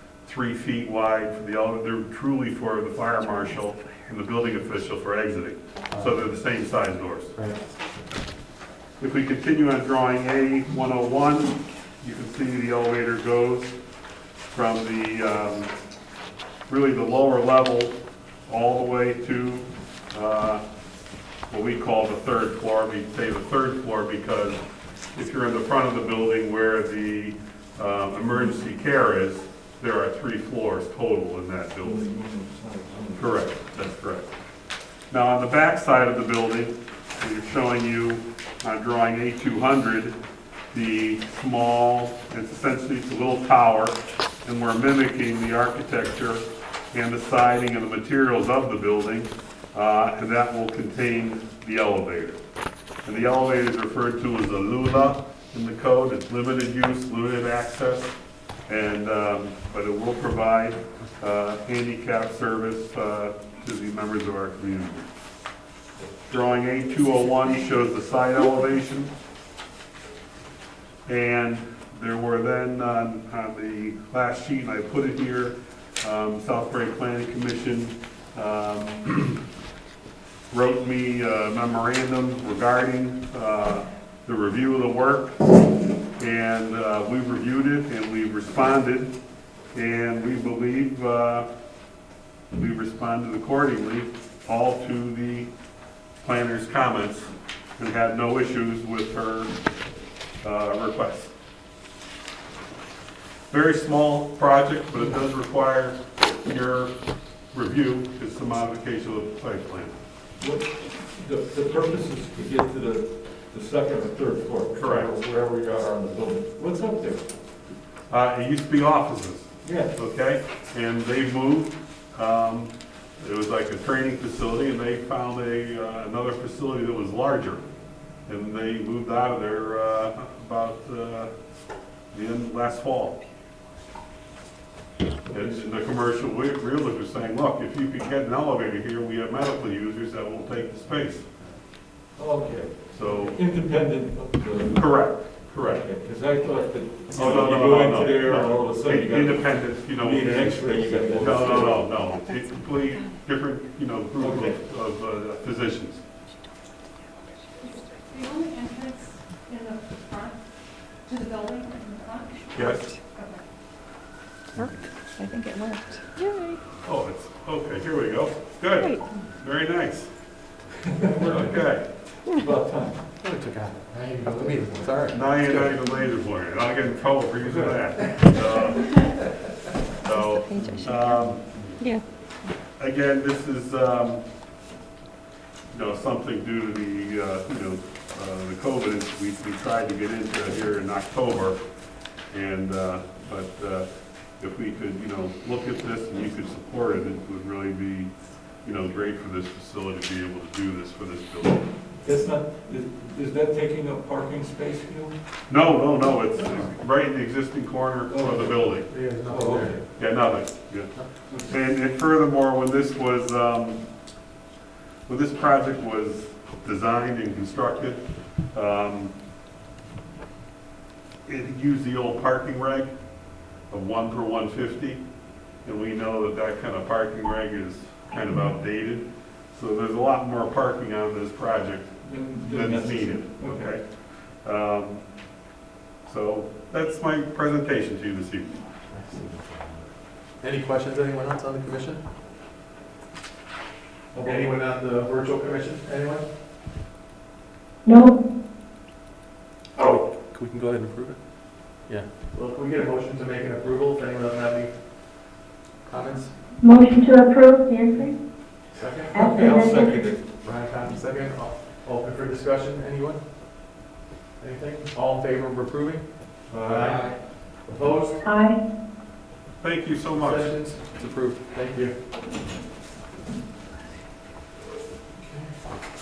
three feet wide for the elevator, they're truly for the fire marshal and the building official for exiting. So they're the same size doors. Right. If we continue on drawing A 101, you can see the elevator goes from the, um, really the lower level, all the way to uh, what we call the third floor. We say the third floor because if you're in the front of the building where the um, emergency care is, there are three floors total in that building. Correct, that's correct. Now, on the back side of the building, we're showing you on drawing A200, the small, it's essentially it's a little tower, and we're mimicking the architecture and the siding and the materials of the building, uh, and that will contain the elevator. And the elevator is referred to as a lula in the code, it's limited use, limited access, and, um, but it will provide uh, handicap service uh, to the members of our community. Drawing A201 shows the side elevation. And there were then, um, on on the last sheet, and I put it here, um, Southbury Planning Commission um, wrote me a memorandum regarding uh, the review of the work. And uh, we reviewed it and we responded. And we believe uh, we responded accordingly, all to the planner's comments, and had no issues with her uh, request. Very small project, but it does require your review, it's the modification of the site plan. What- The, the purpose is to get to the, the second or third floor. Correct. Wherever we are on the building. What's up there? Uh, It used to be offices. Yeah. okay? And they moved, um, it was like a training facility, and they found a, uh, another facility that was larger. And they moved out of there, uh, about, uh, the end, last fall. And and the commercial re- realtor was saying, look, if you could get an elevator here, we have medical users that will take the space. Okay. So, Independent of the. correct, correct. Because I thought that, you Oh, no, know, you no, go no, no, into there and no. all of a sudden you got. Independent, you know. You need an X-ray, you got. No, no, no, no, it's completely different, you know, group Okay. of, of uh, physicians. The only entrance in the front, to the building in the front? Yes? Okay. I think it worked. Oh, it's, okay, here we go. Good, Great. very nice. Okay, About time. Oh, now you're not even laser pointer, I'll get in trouble for using that. Uh, So, Page I should- um, Yeah. again, this is, um, you know, something due to the, uh, you know, uh, the COVID, we, we tried to get into it here in October. And, uh, but, uh, if we could, you know, look at this and you could support it, it would really be, you know, great for this facility to be able to do this for this building. That's not, is, is that taking up parking space, you? No, no, no, it's right in the existing corner of the building. Yeah, no. Yeah, nothing, yeah. And, and furthermore, when this was, um, when this project was designed and constructed, um, it used the old parking reg of one per one fifty, and we know that that kind of parking reg is kind of outdated. So there's a lot more parking on this project Then- then than is that's- needed, okay? Um, So that's my presentation to you this evening. Any questions, anyone else on the commission? Okay. Anyone on the virtual commission, anyone? No. Oh. We can go ahead and approve it? Yeah. Well, can we get a motion to make an approval, if anyone doesn't have any comments? Motion to approve, Nancy? Second? Okay, I'll second it. Ryan Cotton, second, All- open for discussion, anyone? Anything, all in favor of approving? Aye. Opposed? Aye. Thank you so much. Abstentions? It's approved, thank you.